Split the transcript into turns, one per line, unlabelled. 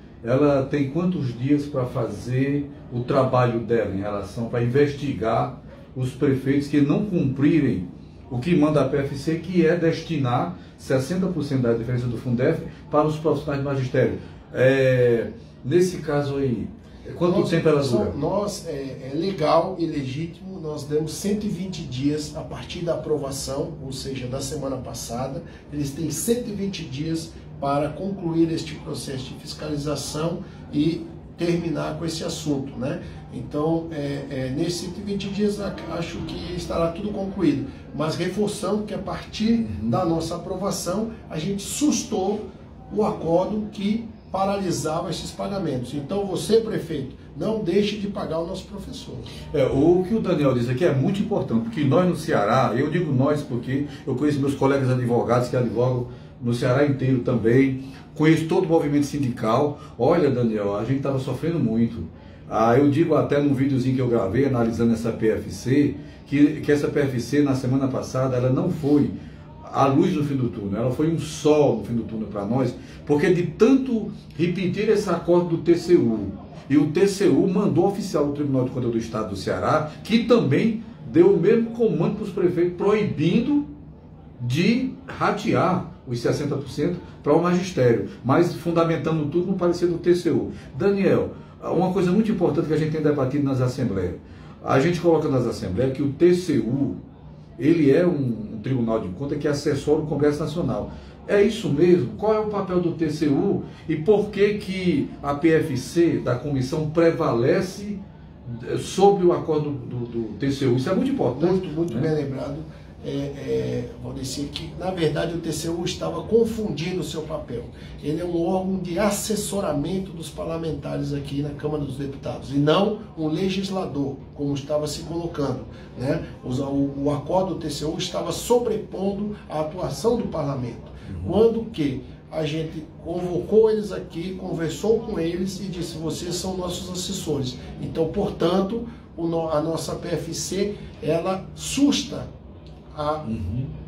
ela tem quantos dias para fazer o trabalho dela em relação para investigar os prefeitos que não cumprirem o que manda a PFC, que é destinar 60% da diferença do Fundef para os profissionais do magistério. É, nesse caso aí, quanto
Nós-
tempo ela dura?
Nós, é, é legal e legítimo, nós demos 120 dias a partir da aprovação, ou seja, da semana passada. Eles têm 120 dias para concluir este processo de fiscalização e terminar com esse assunto, né? Então, é, é, nesses 120 dias, ac- acho que estará tudo concluído. Mas reforçando que a partir da nossa aprovação, a gente sustou o acordo que paralisava esses pagamentos. Então, você, prefeito, não deixe de pagar o nosso professor.
É, o que o Daniel diz aqui é muito importante, porque nós no Ceará, eu digo nós porque eu conheço meus colegas advogados que advogam no Ceará inteiro também, conheço todo o movimento sindical. Olha, Daniel, a gente estava sofrendo muito. Ah, eu digo até num videozinho que eu gravei analisando essa PFC, que, que essa PFC na semana passada ela não foi a luz no fim do túnel, ela foi um sol no fim do túnel para nós, porque de tanto repetir esse acordo do TCU, e o TCU mandou oficial do Tribunal de Contas do Estado do Ceará, que também deu o mesmo comando para os prefeitos, proibindo de ratear os 60% para o magistério, mas fundamentando tudo no parecer do TCU. Daniel, uma coisa muito importante que a gente tem debatido nas assembleias. A gente coloca nas assembleias que o TCU, ele é um, um tribunal de contas que assessora o Congresso Nacional. É isso mesmo? Qual é o papel do TCU e por que que a PFC da comissão prevalece eh, sobre o acordo do, do TCU? Isso é muito importante.
Muito, muito
né?
bem lembrado. É, é, Valdeci, que na verdade o TCU estava confundindo o seu papel. Ele é um órgão de assessoramento dos parlamentares aqui na Câmara dos Deputados e não um legislador, como estava se colocando. Né? O, o, acordo do TCU estava sobrepondo a atuação do parlamento. Quando que a gente convocou eles aqui, conversou com eles e disse: vocês são nossos assessores. Então, portanto, a nossa PFC ela susta a, uhum.